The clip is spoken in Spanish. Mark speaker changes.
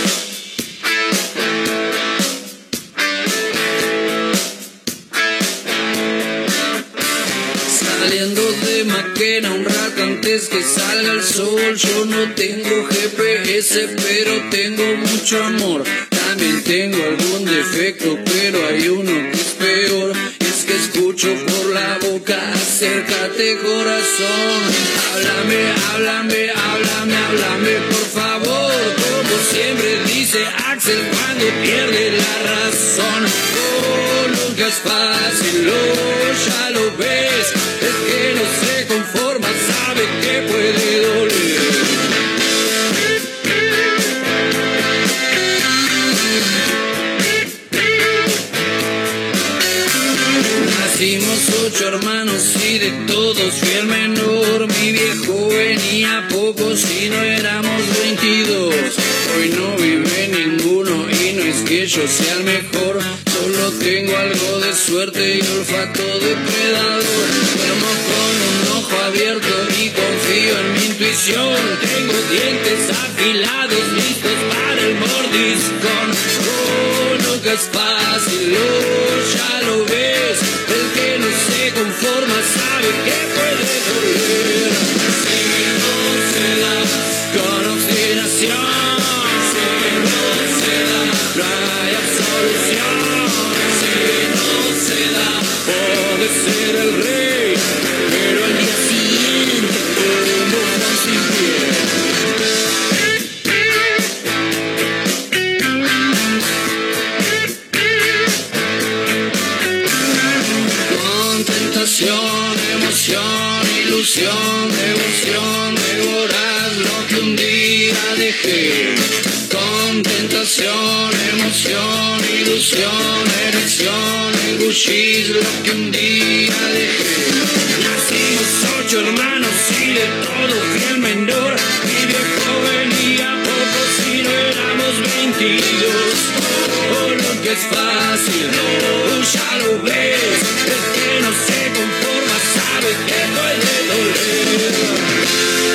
Speaker 1: Saliendo de Maquena un rato antes que salga el sol. Yo no tengo GPS, pero tengo mucho amor. También tengo algún defecto, pero hay uno que es peor. Es que escucho por la boca, acércate corazón. Háblame, háblame, háblame, háblame, por favor. Como siempre dice Axel cuando pierde la razón. Oh, nunca es fácil, oh, ya lo ves. Es que no se conforma, sabe que puede doler. Nacimos ocho hermanos y de todos fui el menor. Mi viejo venía poco si no éramos 22. Hoy no vive ninguno y no es que yo sea el mejor. Solo tengo algo de suerte y olfato depredador. Duermo con un ojo abierto y confío en mi intuición. Tengo dientes afilados listos para el mordiscón. Oh, nunca es fácil, oh, ya lo ves. El que no se conforma sabe que puede doler. Si no se da con obstinación, si no se da, no hay absolución. Si no se da, puede ser el rey, pero al día siguiente podemos estar sin Con tentación, emoción, ilusión, devoción, devorar lo que un día dejé. Con tentación, emoción, ilusión, erección, engullís lo que un día dejé. Nacimos ocho hermanos y de todos fui el menor. Mi viejo venía poco si no éramos 22. Oh, lo que es fácil, oh, ya lo ves. El que no se conforma sabe que duele doler.